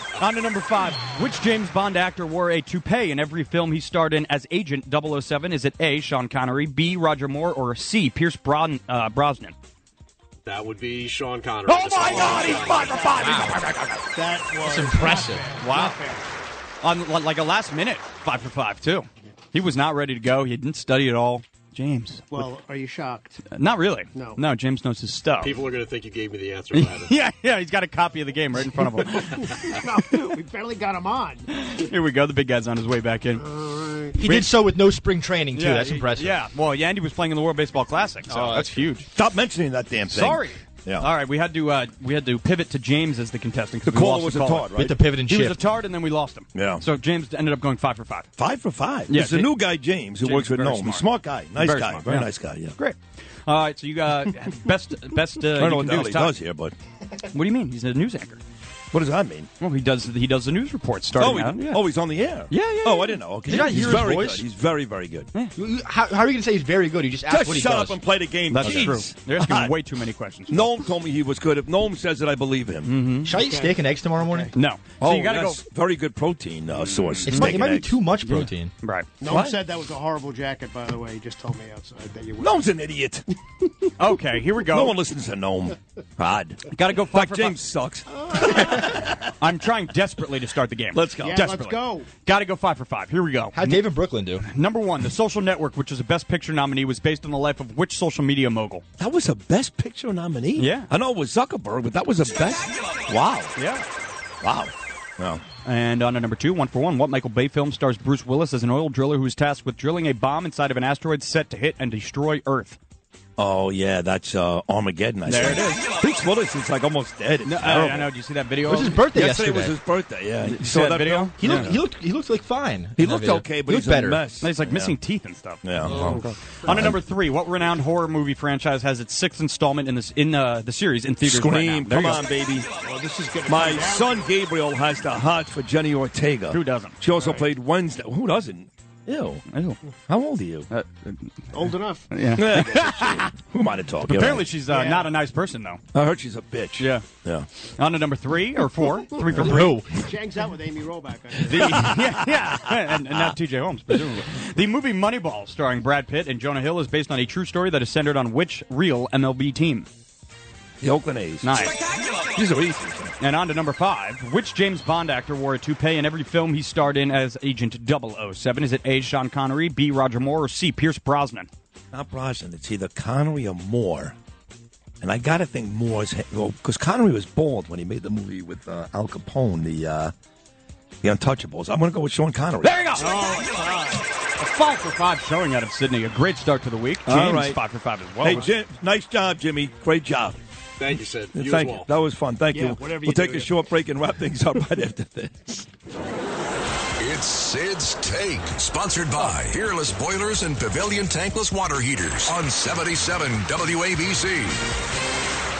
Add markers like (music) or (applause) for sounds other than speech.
On to number five. Which James Bond actor wore a toupee in every film he starred in as Agent 007? Is it A. Sean Connery, B. Roger Moore, or C. Pierce Bron- uh, Brosnan? that would be Sean Oh Connery. Oh, Just a long shot. five for five! That was It's impressive. Wow. On li- like a last minute five for five too. He was not ready to go. He didn't study at all. James, Well, are you shocked? Uh, not really. No. no. James knows his stuff. People are going to think you gave me the answer. Brad. (laughs) yeah, yeah. He's got a copy of the game right in front of (laughs) him. (laughs) No, we barely got him on. Here we go. The big guy's on his way back in. He did so with no spring training, too. That's he- impressive. Yeah. Well, yeah, Andy was playing in the World Baseball Classic, so Oh, that's that's huge. Stop mentioning that damn thing. Sorry. Yeah. All right, we had to uh, we had to pivot to James as the contestant. 'cause The we caller lost was the a caller. Todd, With right? the pivot and He was shift. a tard, and then we lost him. Yeah. So James ended up going five for five. five for five. Yeah, it's the Ja- new guy, James, who James works is with very Gnome. He's a smart smart. guy. Nice Very guy. smart, very yeah. nice guy, yeah. Great. All right, so you got best best. Uh, (laughs) I don't know you can what the do hell is he talk. does here, but What do you mean? He's a news anchor. What does that mean? Well, he does. He does the news reports starting Oh, he, out. Yeah. oh, he's on the air. Yeah, yeah, Oh, yeah. I didn't know. Okay. Did you not he's hear his very voice? good. He's very, very good. You- you- How, how are you going to say he's very good? You just asked Just what he shut does. up and play the game. that's Jeez. true. They're asking God. way too many questions. Noam told me he was good. If Noam says it, I believe him. Should I eat steak and eggs tomorrow morning? no. Oh, so you gotta that's go. very good protein uh, source. It's might, Steak it might and be eggs. too much protein. Right. No one What? said that was a horrible jacket, by the way. He just told me outside that you were. Noam's an idiot. Okay. Here we go. No one listens to Noam. Odd. Gotta go five Like for James sucks. five. I'm trying desperately to start the game. Let's go. Yeah, desperately. let's go. Gotta go five for five. Here we go. Mm-hmm. How'd Dave and Brooklyn do? Number one, The Social Network, which is a Best Picture nominee, was based on the life of which social media mogul? That was a Best Picture nominee. Yeah. I know it was Zuckerberg, but that was a best. Wow. Yeah. Wow. No. And on to number two, one for one, what Michael Bay film stars Bruce Willis as an oil driller who's tasked with drilling a bomb inside of an asteroid set to hit and destroy Earth? Oh yeah, that's uh, Armageddon. I There think. it is. Bruce Willis is like almost dead. It's No, I, terrible. I know. Did you see that video? It was his birthday Yesterday yesterday. was his birthday. Yeah. You saw that video? he, looked, Yeah. he looked. He looked like fine. He in that looked video. okay, but He he's looked better. a mess. He's like Yeah. missing teeth and stuff. Yeah. On to number three, what renowned horror movie franchise has its sixth installment in this in uh, the series in theaters right now? Scream! There Come you go. on, baby. Oh, Well, this is gonna My come down. son Gabriel has the heart for Jenny Ortega. Who doesn't? She also played Wednesday. Who doesn't? Ew. Ew. How old are you? old enough. (laughs) Who am I to talk? You're Apparently, right. she's uh, Yeah. not a nice person though. I heard she's a bitch. Yeah. Yeah. On to number three or four, three for three. Oh. Bro, She hangs out with Amy Rollback. I think. The, yeah, yeah, and, and not T.J. Holmes, presumably. The movie Moneyball, starring Brad Pitt and Jonah Hill, is based on a true story that is centered on which real MLB team? The Oakland A's. Nice. These are easy. And on to number five. Which James Bond actor wore a toupee in every film he starred in as Agent 007? Is it A. Sean Connery, B. Roger Moore, or C. Pierce Brosnan? Not Brosnan. It's either Connery or Moore. And I got to think Moore's well because Connery was bald when he made the movie with uh, Al Capone, the uh, the Untouchables. I'm going to go with Sean Connery. There you go. Oh. A five for five showing out of Sydney. A great start to the week. James, All right. five for five as well. Hey, Jim, nice job, Jimmy. Great job. Thank you, Sid. You Thank as well. you. That was fun. Thank Yeah, you. whatever you we'll do, take a yeah. short break and wrap things up right after this. It's Sid's Take, sponsored by Fearless Boilers and Pavilion Tankless Water Heaters on 77 WABC.